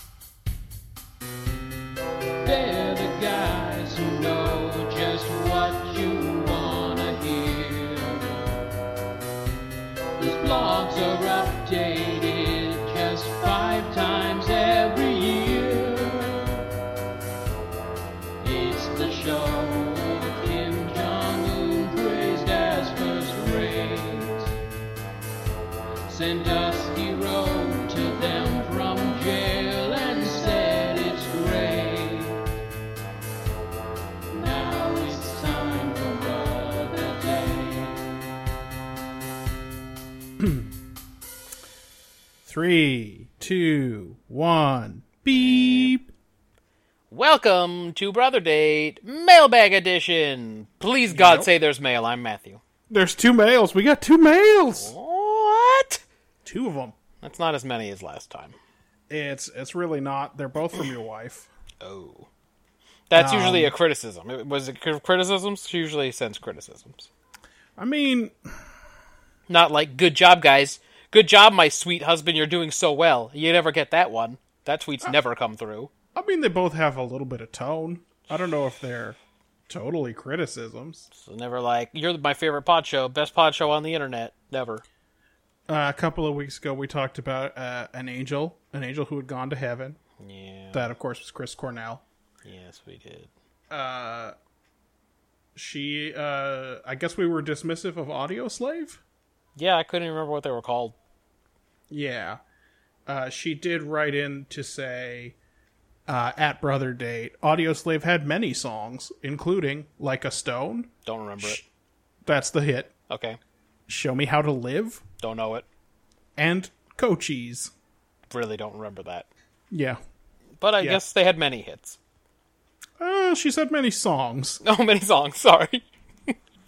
They're the guys who know just what you wanna hear. These blogs are updated just five times every year. It's the show of Kim Jong Un praised as first rate. Sandusky wrote to them from jail and said it's great. Now it's time for other day. Three, two, one, beep. Welcome to Brother Date Mailbag Edition. Please God say there's mail. I'm Matthew. There's two males. We got two males. What? Two of them. That's not as many as last time. It's it's really not. They're both from your wife. Oh. Um, That's usually a criticism. It was it cri- criticisms? She usually sends criticisms. I mean, Not like good job guys. Good job my sweet husband, you're doing so well. You never get that one. That tweet's never come through. I mean they both have a little bit of tone. I don't know if they're totally criticisms. So never like you're my favorite pod show, best pod show on the internet. Never. Uh, a couple of weeks ago, we talked about uh, an angel, an angel who had gone to heaven. Yeah. That, of course, was Chris Cornell. Yes, we did. She, uh, I guess, we were dismissive of Audio Slave. Yeah, I couldn't even remember what they were called. Yeah. Uh, she did write in to say, uh, at Brother Date, Audio Slave had many songs, including Like a Stone. Don't remember it. That's the hit. Okay. Show Me How to Live. Don't know it. And Cochise. Really don't remember that. Yeah. But I Yeah. guess they had many hits. Uh, she said many songs. Oh, many songs. Sorry.